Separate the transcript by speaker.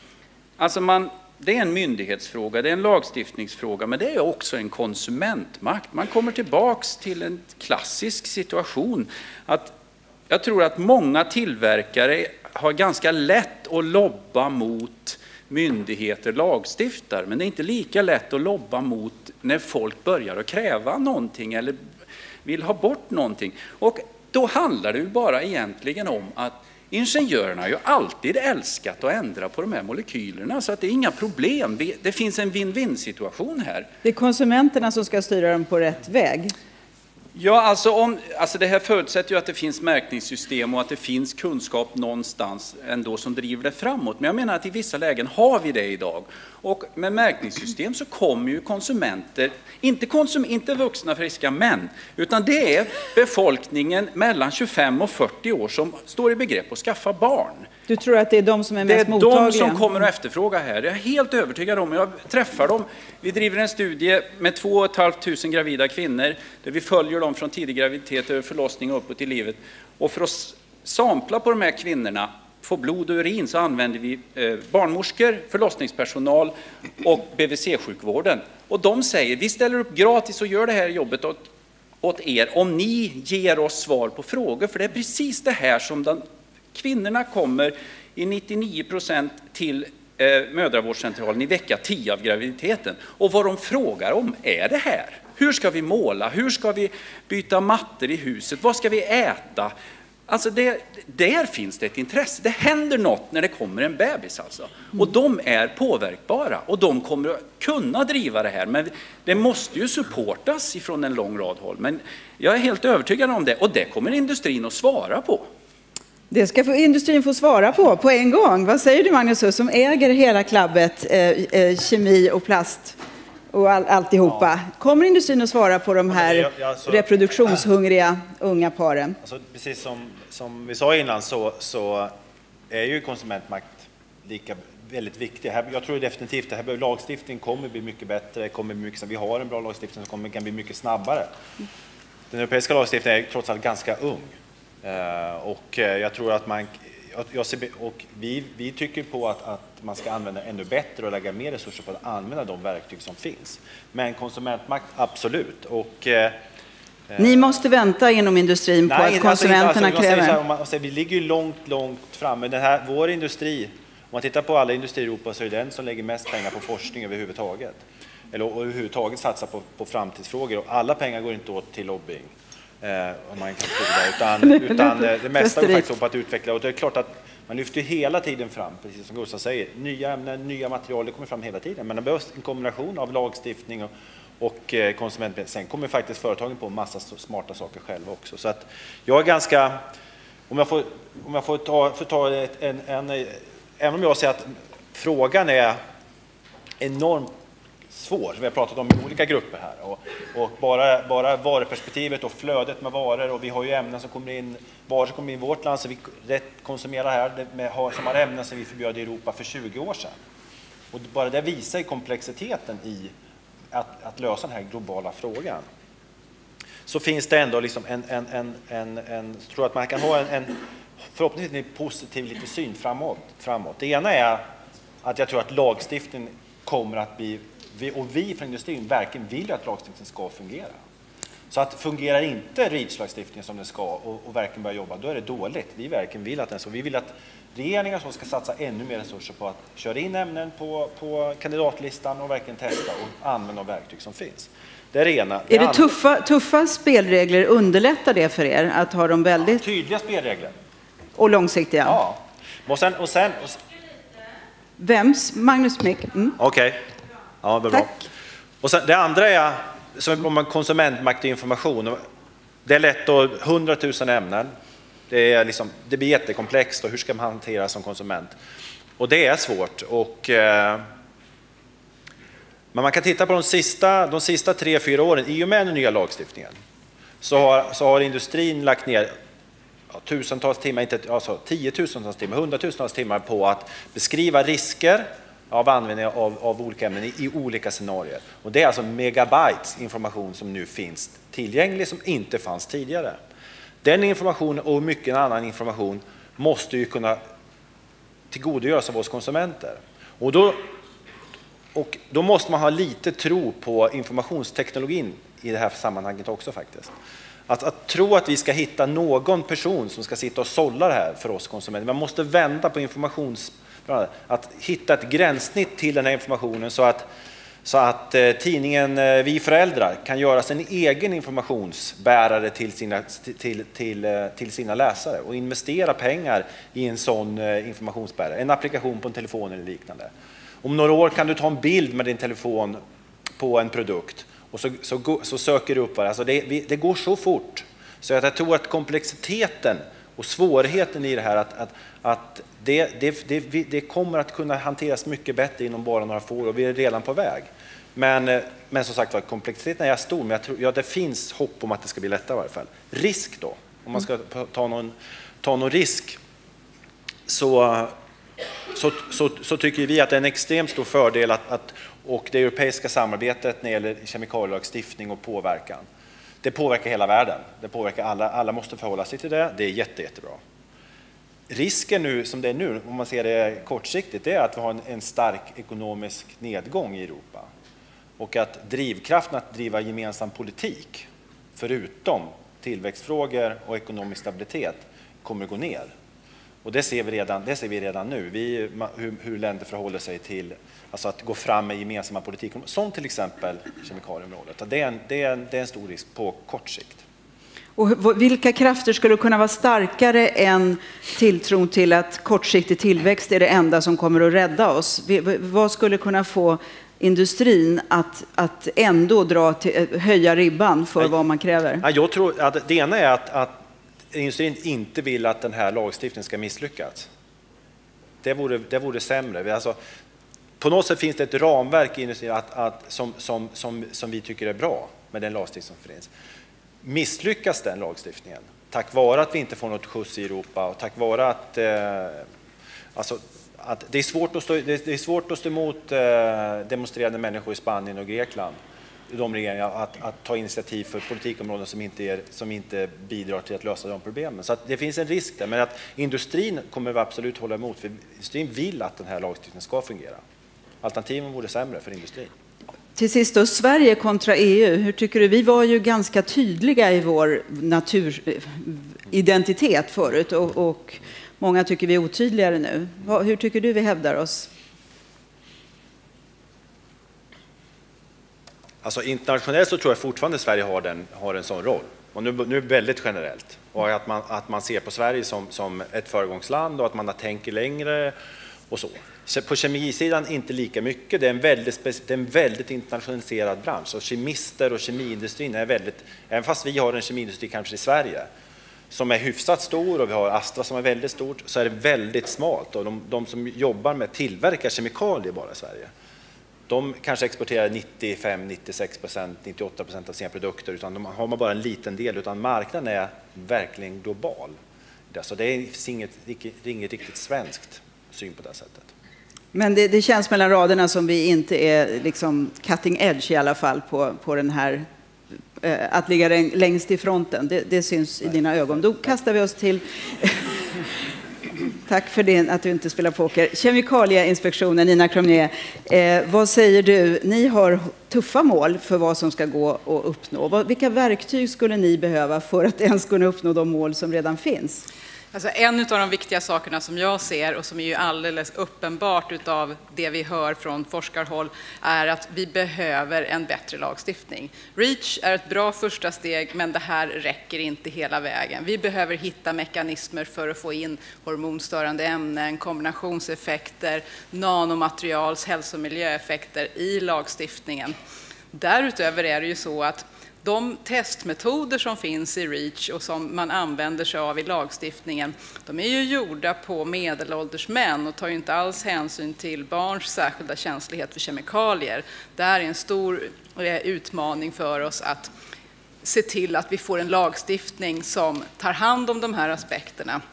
Speaker 1: alltså man, det är en myndighetsfråga, det är en lagstiftningsfråga, men det är också en konsumentmakt. Man kommer tillbaks till en klassisk situation. Att jag tror att många tillverkare har ganska lätt att lobba mot myndigheter lagstiftar, men det är inte lika lätt att lobba mot när folk börjar att kräva någonting eller vill ha bort någonting. Och då handlar det ju bara egentligen om att Ingenjörerna har ju alltid älskat att ändra på de här molekylerna så att det är inga problem. Det finns en win-win situation här.
Speaker 2: Det är konsumenterna som ska styra dem på rätt väg.
Speaker 1: Ja, alltså, om, alltså det här förutsätter ju att det finns märkningssystem och att det finns kunskap någonstans ändå som driver det framåt. Men jag menar att i vissa lägen har vi det idag. Och med märkningssystem så kommer ju konsumenter, inte, konsum, inte vuxna friska män, utan det är befolkningen mellan 25 och 40 år som står i begrepp att skaffa barn.
Speaker 2: Du tror att det är de som är
Speaker 1: Det
Speaker 2: mest
Speaker 1: är
Speaker 2: mottagliga?
Speaker 1: de som kommer att efterfråga här. Jag är helt övertygad om. Jag träffar dem. Vi driver en studie med 2 500 gravida kvinnor där vi följer dem från tidig graviditet över förlossning och uppåt i livet. Och för att sampla på de här kvinnorna, få blod och urin, så använder vi eh, barnmorskor, förlossningspersonal och BVC-sjukvården. Och de säger, vi ställer upp gratis och gör det här jobbet åt er om ni ger oss svar på frågor. För det är precis det här som den, kvinnorna kommer i 99 procent till eh, mödravårdscentralen i vecka 10 av graviditeten. Och vad de frågar om är det här. Hur ska vi måla? Hur ska vi byta mattor i huset? Vad ska vi äta? Alltså det, där finns det ett intresse. Det händer något när det kommer en bebis alltså. Och de är påverkbara och de kommer att kunna driva det här. Men det måste ju supportas ifrån en lång rad håll. Men jag är helt övertygad om det och det kommer industrin att svara på.
Speaker 2: Det ska få- industrin få svara på, på en gång. Vad säger du Magnus som äger hela klabbet, eh, eh, kemi och plast och all, alltihopa? Kommer industrin att svara på de här
Speaker 3: jag- jag- alltså-
Speaker 2: reproduktionshungriga unga paren?
Speaker 3: Alltså, precis som, som vi sa innan så, så är ju konsumentmakt lika väldigt viktig. Jag tror definitivt att här behöver lagstiftning kommer bli mycket bättre, kommer bli mycket, vi har en bra lagstiftning som kommer, kan bli mycket snabbare. Den europeiska lagstiftningen är trots allt ganska ung. Eh, och eh, jag tror att man, jag, ser, och vi, vi tycker på att, att man ska använda ännu bättre och lägga mer resurser på att använda de verktyg som finns. Men konsumentmakt, absolut. Och, eh,
Speaker 2: Ni måste vänta inom industrin på
Speaker 3: Nej,
Speaker 2: att
Speaker 3: alltså,
Speaker 2: konsumenterna
Speaker 3: alltså, jag säger så här,
Speaker 2: kräver.
Speaker 3: om man, alltså, vi ligger ju långt, långt framme. Den här, vår industri, om man tittar på alla industrier i Europa så är det den som lägger mest pengar på forskning överhuvudtaget. Eller överhuvudtaget satsar på, på framtidsfrågor. Och alla pengar går inte åt till lobbying. Eh, om man kan tro det. Utan, utan det mesta går faktiskt på att utveckla. Och det är klart att man lyfter hela tiden fram, precis som Gustav säger, nya ämnen, nya material, det kommer fram hela tiden. Men det behövs en kombination av lagstiftning och, och eh, konsument. Sen kommer faktiskt företagen på en massa smarta saker själva också. Så att jag är ganska, om jag får, om jag får ta, får ta en, en, även om jag säger att frågan är enormt svår, som vi har pratat om i olika grupper här. Och, och bara, bara varuperspektivet och flödet med varor och vi har ju ämnen som kommer in, varor som kommer in i vårt land som vi rätt konsumerar här, med, som har ämnen som vi förbjöd i Europa för 20 år sedan. Och bara det visar ju komplexiteten i att, att lösa den här globala frågan. Så finns det ändå liksom en, en, en, en, en tror att man kan ha en, en förhoppningsvis en positiv lite syn framåt, framåt. Det ena är att jag tror att lagstiftningen kommer att bli, vi- och vi från industrin verkligen vill att lagstiftningen ska fungera. Så att fungerar inte REACH-lagstiftningen som den ska och, och verkligen börja jobba, då är det dåligt. Vi verkligen vill att den så. Vi vill att regeringar som ska satsa ännu mer resurser på att köra in ämnen på, på kandidatlistan och verkligen testa och använda de verktyg som finns. Det är det ena.
Speaker 2: Är det tuffa, tuffa spelregler? Underlättar det för er att ha dem väldigt
Speaker 3: Tydliga spelregler.
Speaker 2: och långsiktiga?
Speaker 3: Ja. Och sen, och sen, och,
Speaker 2: Vems? Magnus Mick? Mm.
Speaker 3: okej. Ja, det bra.
Speaker 2: Tack.
Speaker 3: Och sen, det andra är, som om konsumentmakt och information. Det är lätt att, 100 000 ämnen. Det, är liksom, det blir jättekomplext och hur ska man hantera som konsument? Och det är svårt. Och, eh, men man kan titta på de sista, de sista tre, fyra åren, i och med den nya lagstiftningen, så har, så har industrin lagt ner ja, tusentals timmar, inte, alltså tiotusentals timmar, hundratusentals timmar på att beskriva risker av användning av, av olika ämnen i, i olika scenarier. Och det är alltså megabytes information som nu finns tillgänglig som inte fanns tidigare. Den informationen och mycket annan information måste ju kunna tillgodogöras av oss konsumenter. Och då, och då måste man ha lite tro på informationsteknologin i det här sammanhanget också faktiskt. Att, att tro att vi ska hitta någon person som ska sitta och sålla det här för oss konsumenter. Man måste vända på informations... Att hitta ett gränssnitt till den här informationen så att Så att eh, tidningen eh, Vi föräldrar kan göra sin egen informationsbärare till sina, till, till, till eh, sina läsare och investera pengar i en sån informationsbärare, en applikation på en telefon eller liknande. Om några år kan du ta en bild med din telefon på en produkt och så, så, så söker du upp vad alltså det, det går så fort. Så jag tror att komplexiteten och svårigheten i det här att, att, att det, det, det, det, kommer att kunna hanteras mycket bättre inom bara några få år och vi är redan på väg. Men, eh, men som sagt var, komplexiteten är stor, men jag tror, ja, det finns hopp om att det ska bli lättare i alla fall. Risk då, om man ska ta någon, ta någon risk, så, så, så, så, tycker vi att det är en extremt stor fördel att, att, och det europeiska samarbetet när det gäller kemikalielagstiftning och påverkan. Det påverkar hela världen. Det påverkar alla. Alla måste förhålla sig till det. Det är jätte, jättebra. Risken nu, som det är nu, om man ser det kortsiktigt, är att vi har en, en stark ekonomisk nedgång i Europa. Och att drivkraften att driva gemensam politik, förutom tillväxtfrågor och ekonomisk stabilitet, kommer gå ner. Och det ser vi redan, det ser vi redan nu, vi, hur, hur länder förhåller sig till alltså att gå fram med gemensamma politik, som till exempel kemikalieområdet. Det är, en, det, är en, det är en stor risk på kort sikt.
Speaker 2: Och vilka krafter skulle kunna vara starkare än tilltron till att kortsiktig tillväxt är det enda som kommer att rädda oss? Vad skulle kunna få industrin att, att ändå dra till, höja ribban för vad man kräver?
Speaker 3: Jag tror att det ena är att, att industrin inte vill att den här lagstiftningen ska misslyckas. Det vore, det vore sämre. Alltså, på något sätt finns det ett ramverk i industrin att, att, som, som, som, som vi tycker är bra med den lagstiftning som finns. Misslyckas den lagstiftningen, tack vare att vi inte får något skjuts i Europa och tack vare att, eh, alltså, att det, är svårt att stå, det är svårt att stå emot eh, demonstrerande människor i Spanien och Grekland de regeringarna att, att, ta initiativ för politikområden som inte, är, som inte bidrar till att lösa de problemen. Så det finns en risk där, men att industrin kommer vi absolut hålla emot, för industrin vill att den här lagstiftningen ska fungera. Alternativen vore sämre för industrin.
Speaker 2: Till sist då, Sverige kontra EU. Hur tycker du? Vi var ju ganska tydliga i vår naturidentitet eh, förut och, och många tycker vi är otydligare nu. Hur tycker du vi hävdar oss?
Speaker 3: Alltså internationellt så tror jag fortfarande Sverige har, den, har en sån roll. Och nu, nu väldigt generellt. Och att man, att man ser på Sverige som, som ett föregångsland och att man tänker längre och så. På kemisidan inte lika mycket. Det är en väldigt, det är en väldigt internationaliserad bransch och kemister och kemiindustrin är väldigt, även fast vi har en kemiindustri kanske i Sverige som är hyfsat stor och vi har Astra som är väldigt stort så är det väldigt smalt och de, de som jobbar med tillverkar kemikalier bara i Sverige de kanske exporterar 95, 96 procent, 98 procent av sina produkter, utan de har man bara en liten del, utan marknaden är verkligen global. Så det är inget, inget riktigt svenskt syn på det sättet.
Speaker 2: Men det, det, känns mellan raderna som vi inte är liksom cutting edge i alla fall på, på den här eh, att ligga längst i fronten. Det, det syns i dina ögon. Då kastar vi oss till Tack för det, att du inte spelar poker. Kemikalieinspektionen, Nina Cromnier, eh, vad säger du? Ni har tuffa mål för vad som ska gå att uppnå. Vilka verktyg skulle ni behöva för att ens kunna uppnå de mål som redan finns?
Speaker 4: Alltså en av de viktiga sakerna som jag ser och som är ju alldeles uppenbart utav det vi hör från forskarhåll är att vi behöver en bättre lagstiftning. REACH är ett bra första steg, men det här räcker inte hela vägen. Vi behöver hitta mekanismer för att få in hormonstörande ämnen, kombinationseffekter, nanomaterials hälso och miljöeffekter i lagstiftningen. Därutöver är det ju så att de testmetoder som finns i REACH och som man använder sig av i lagstiftningen, de är ju gjorda på medelålders män och tar ju inte alls hänsyn till barns särskilda känslighet för kemikalier. Det här är en stor eh, utmaning för oss att se till att vi får en lagstiftning som tar hand om de här aspekterna.